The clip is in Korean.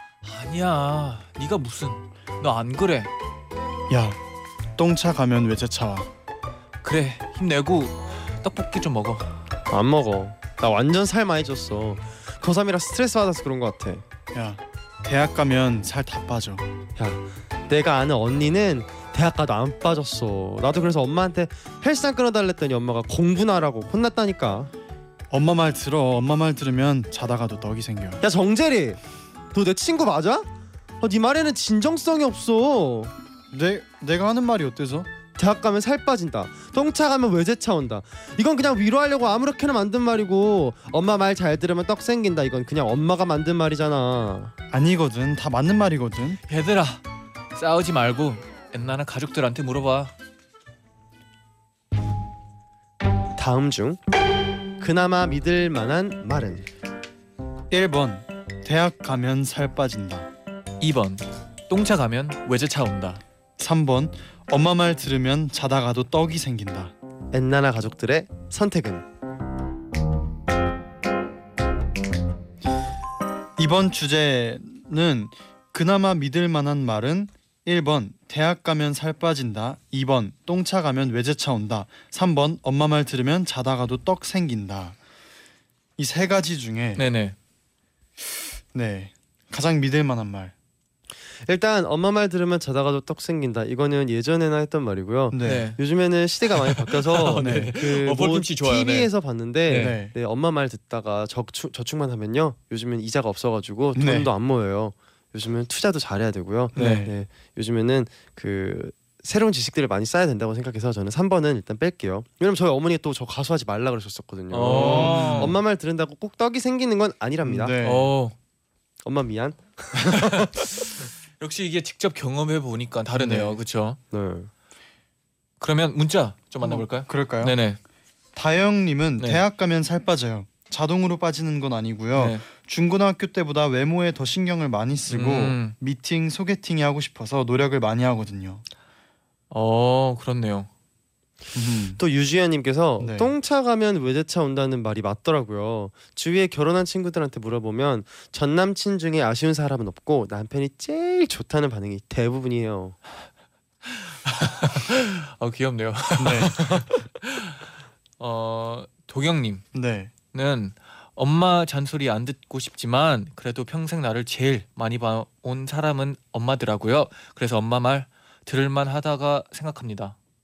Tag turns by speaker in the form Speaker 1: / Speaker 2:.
Speaker 1: 아니야. 네가 무슨? 너 안 그래.
Speaker 2: 야 똥차 가면 외제차 와
Speaker 1: 그래. 힘내고 떡볶이 좀 먹어.
Speaker 3: 안 먹어 나 완전 살 많이 쪘어 고3이라 스트레스 받아서 그런 것 같아
Speaker 2: 야 대학 가면 살 다 빠져
Speaker 3: 내가 아는 언니는 대학 가도 안 빠졌어 나도 그래서 엄마한테 헬스장 끊어달랬더니 엄마가 공부나 하라고 혼났다니까
Speaker 2: 엄마 말 들어 엄마 말 들으면 자다가도 넋이 생겨
Speaker 3: 야 정재리 너 내 친구 맞아? 어, 네 말에는 진정성이 없어
Speaker 2: 내, 내가 하는 말이 어때서?
Speaker 3: 대학 가면 살 빠진다 똥차 가면 외제차 온다 이건 그냥 위로하려고 아무렇게나 만든 말이고 엄마 말 잘 들으면 떡 생긴다 이건 그냥 엄마가 만든 말이잖아
Speaker 2: 아니거든 다 맞는 말이거든
Speaker 1: 얘들아 싸우지 말고 옛날에 가족들한테 물어봐.
Speaker 3: 다음 중 그나마 믿을 만한 말은
Speaker 2: 1번 대학 가면 살 빠진다
Speaker 1: 2번 똥차 가면 외제차 온다.
Speaker 2: 3번 엄마 말 들으면 자다가도 떡이 생긴다
Speaker 3: 엔나나 가족들의 선택은
Speaker 2: 이번 주제는 그나마 믿을 만한 말은 1번 대학 가면 살 빠진다 2번 똥차 가면 외제차 온다 3번 엄마 말 들으면 자다가도 떡 생긴다 이 세 가지 중에 네.
Speaker 1: 네네.
Speaker 2: 가장 믿을 만한 말
Speaker 3: 일단 엄마 말 들으면 자다가도 떡 생긴다 이거는 예전에나 했던 말이고요
Speaker 2: 네.
Speaker 3: 요즘에는 시대가 많이 바뀌어서
Speaker 1: 어, 네.
Speaker 3: 그
Speaker 1: 어, 볼김치 좋아요, 네.
Speaker 3: TV에서 봤는데
Speaker 2: 네.
Speaker 3: 네, 엄마 말 듣다가 저축 저축만 하면요. 요즘엔 이자가 없어가지고 돈도
Speaker 2: 네.
Speaker 3: 안 모여요. 요즘은 투자도 잘해야 되고요.
Speaker 2: 네.
Speaker 3: 네, 요즘에는 그 새로운 지식들을 많이 쌓아야 된다고 생각해서 저는 3번은 일단 뺄게요. 왜냐면 저희 어머니 또 저 가수하지 말라 그러셨었거든요.
Speaker 1: 어.
Speaker 3: 엄마 말 들은다고 꼭 떡이 생기는 건 아니랍니다.
Speaker 2: 네.
Speaker 1: 어.
Speaker 3: 엄마 미안.
Speaker 1: 역시 이게 직접 경험해 보니까 다르네요.
Speaker 2: 네.
Speaker 1: 그렇죠?
Speaker 3: 네.
Speaker 1: 그러면 문자
Speaker 2: 어.
Speaker 1: 좀 만나볼까요?
Speaker 2: 그럴까요?
Speaker 1: 네네.
Speaker 2: 다영님은
Speaker 1: 네.
Speaker 2: 대학 가면 살 빠져요. 자동으로 빠지는 건 아니고요.
Speaker 1: 네.
Speaker 2: 중고등학교 때보다 외모에 더 신경을 많이 쓰고
Speaker 1: 음.
Speaker 2: 미팅, 소개팅이 하고 싶어서 노력을 많이 하거든요.
Speaker 1: 어 그렇네요.
Speaker 2: 음.
Speaker 3: 또 유지현님께서
Speaker 2: 네.
Speaker 3: 똥차 가면 외제차 온다는 말이 맞더라고요. 주위에 결혼한 친구들한테 물어보면 전 남친 중에 아쉬운 사람은 없고 남편이 제일 좋다는 반응이 대부분이에요.
Speaker 1: 어 귀엽네요.
Speaker 2: 네.
Speaker 1: 어 도경님은
Speaker 2: 네.
Speaker 1: 엄마 잔소리 안 듣고 싶지만 그래도 평생 나를 제일 많이 봐온 사람은 엄마더라고요. 그래서 엄마 말 들을만 하다가 생각합니다.